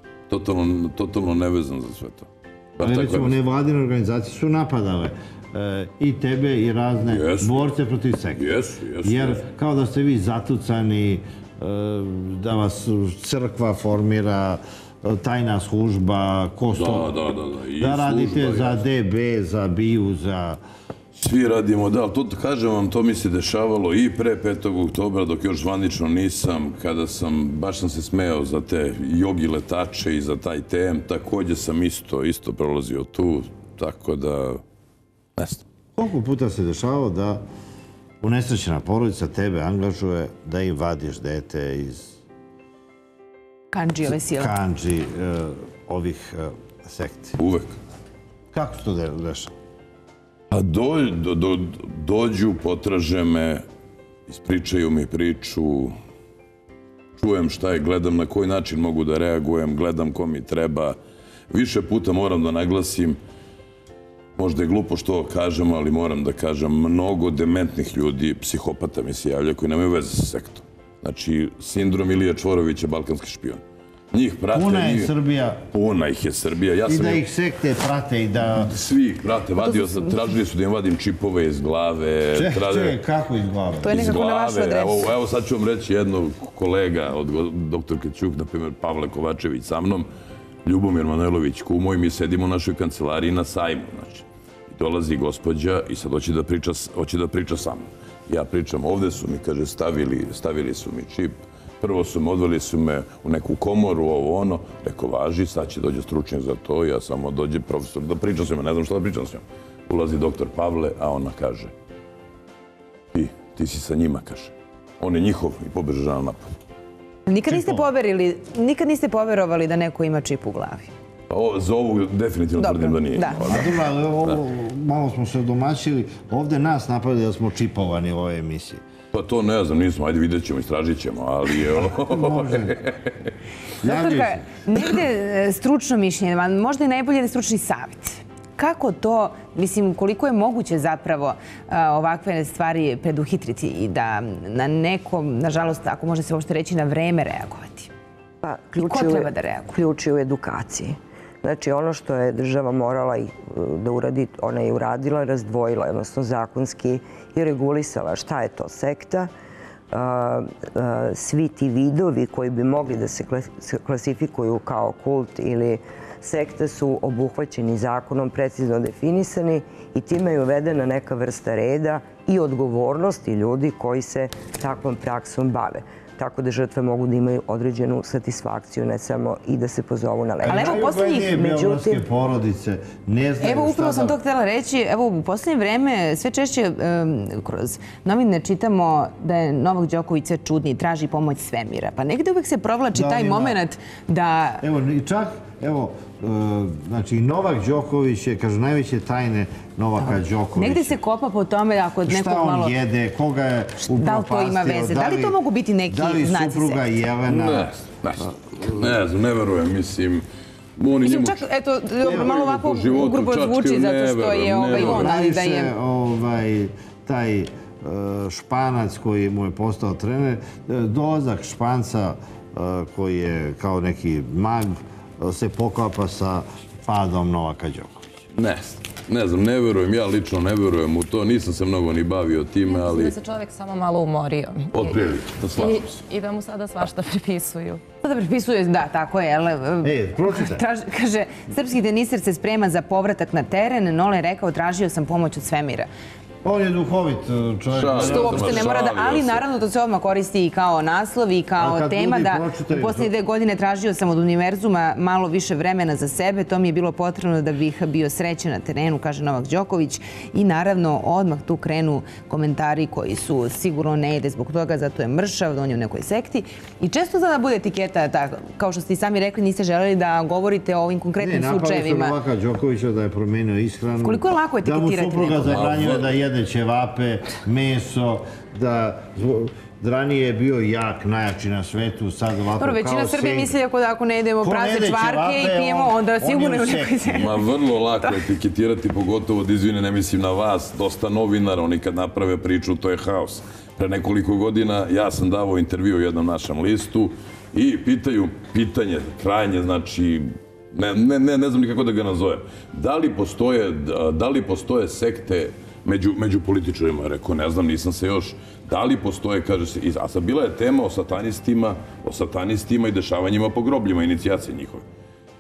totalno, totalno nevezan za sve to. Bar Ali recimo, mislim. nevladine organizacije su napadale e, i tebe i razne Jesu. borce protiv sekte. Jesu, jesu, Jer jesu. kao da ste vi zatucani, e, da vas crkva formira, e, tajna služba, ko. Da, da, da, da. I Da radite služba, za. DB, za BIU, za... Svi radimo, da, ali to kažem vam, to mi se dešavalo i pre 5. oktobra, dok još zvanično nisam, kada sam, baš sam se smejao za te jogi letače i za taj tem, takođe sam isto, isto prolazio tu, tako da, ne znam. Koliko puta se dešavalo da unesrećena porodica tebe angažuje da im vadiš dete iz Kanđi ove sile. kanđi e, ovih e, sekti? Uvek. Kako se to de- dešava? A do, do, do, dođu, potraže me, ispričaju mi priču, čujem šta je, gledam na koji način mogu da reagujem, gledam ko mi treba. Više puta moram da naglasim, možda je glupo što kažem, ali moram da kažem, mnogo dementnih ljudi, psihopata mi se javlja, koji nemaju veze sa sektom. Znači, sindrom Ilija Čvorovića, balkanski špion. Njih prate... Puna je njih- Srbija Puna ih je Srbija. Ja i sam da ih sekte prate i da... svi, brate, vadio sam, tražili su da im vadim čipove iz glave. Čekaj, traže- čekaj, kako iz glave? To je nekako na vašu adresu. Evo, evo sad ću vam reći jednog kolega od doktorke Ćuk, na primjer Pavle Kovačević sa mnom. Ljubomir Manojlović kumo i mi sedimo u našoj kancelariji na sajmu. Znači, I dolazi gospođa i sad hoće da priča, hoće da priča sa mnom. Ja pričam, ovde su mi, kaže, stavili, stavili su mi čip, Prvo su me, odveli su me u neku komoru, ovo ono, rekao, važi, sad će dođe stručnjak za to, ja samo dođe profesor da priča s njima, ne znam šta da pričam s njom. Ulazi doktor Pavle, a ona kaže, ti, ti si sa njima, kaže. On je njihov i pobeže žena napad. Nikad niste poverili, nikad niste poverovali da neko ima čip u glavi. Pa ovo, za ovu definitivno Dobro, tvrdim da nije. da. dobro, ali ovo, malo smo se domaćili. Ovde nas napravili da smo čipovani u ovoj emisiji. Pa to ne znam, nismo, ajde vidjet ćemo, istražit ćemo, ali. Može. Doktorka, negde e, stručno mišljenje, možda i najbolje da je stručni savjet. Kako to, mislim, koliko je moguće zapravo a, ovakve stvari preduhitriti i da na nekom, nažalost, ako može se uopšte reći, na vreme reagovati? Pa, ko ključ je u- treba da reaguje? Ključ je u edukaciji. Znači, ono što je država morala e, da uradi, ona je uradila, razdvojila, odnosno zakonski i regulisala šta je to sekta. A, a, svi ti vidovi koji bi mogli da se klasifikuju kao kult ili sekta su obuhvaćeni zakonom, precizno definisani i time je uvedena neka vrsta reda i odgovornosti ljudi koji se takvom praksom bave tako da žrtve mogu da imaju određenu satisfakciju, ne samo i da se pozovu na lekar. Ali evo, poslednjih- međutim- porodice ne znaju Evo, upravo sam da- to htjela reći. Evo, u posljednje vreme sve češće kroz novine čitamo da je Novak Đoković sve čudni traži pomoć svemira. Pa negde uvek se provlači Da, taj ima- moment da... Evo, i čak, evo, e, znači, Novak Đoković je, kažu, najveće tajne Novaka Đokovića. Negde se kopa po tome ako od nekog Šta on malo... jede, koga je Da li to ima upropastio, veze? Da li to mogu biti neki Da li znaci supruga? Jelena... Ne, ne, ne znam, ne verujem, mislim, oni Mislim, njemu... čak, eto, dobro, malo ovako čačkaju, zvuči zato ne što je ovaj, ne on, ali da je... ovaj, taj e, španac koji mu je postao trener, e, dolazak španca e, koji je kao neki mag, se poklapa sa padom Novaka Đokovića. Ne, ne znam, ne verujem, ja lično ne verujem u to, nisam se mnogo ni bavio time, ali da se čovjek samo malo umorio. otprilike, da slažem I, se. I da mu sada svašta pripisuju. Da prepisuje, da, tako je. E, pročitaj. Kaže, srpski teniser se sprema za povratak na teren. Nole je rekao, tražio sam pomoć od svemira. On je duhovit e, čovjek. Što uopšte ne mora da... Ali naravno to se odmah koristi i kao naslov i kao tema da u posljednje dve godine tražio sam od univerzuma malo više vremena za sebe. To mi je bilo potrebno da bih bio srećen na terenu, kaže Novak Đoković. I naravno odmah tu krenu komentari koji su sigurno ne ide zbog toga, zato je mršav, da on je u nekoj sekti. I često zada bude etiketa, tako, kao što ste i sami rekli, niste želeli da govorite o ovim Ne, konkretnim napali su slučajevima. Novaka Đokovića da je promenio ishranu. Koliko je lako Da mu etiketirati supruga nekoga? zabranjuje da jede ćevape, meso, da ranije je bio jak, najjači na svetu, sad ovako Dobro, većina Srbije misli ako, ako ne jedemo Ko ne prase jede čvarke i pijemo, on- onda sigurno u je u nekoj zemlji. Ma vrlo lako etiketirati, pogotovo da izvine, ne mislim na vas, dosta novinara, oni kad naprave priču, to je haos. Pre nekoliko godina ja sam davao intervju u jednom našem listu i pitaju pitanje, krajnje, znači, ne, ne, ne, ne znam nikako da ga nazovem. Da li postoje, da li postoje sekte među, među političarima? Rekao, ne znam, nisam se još. Da li postoje, kaže se, a sad bila je tema o satanistima, o satanistima i dešavanjima po grobljima, inicijacije njihove.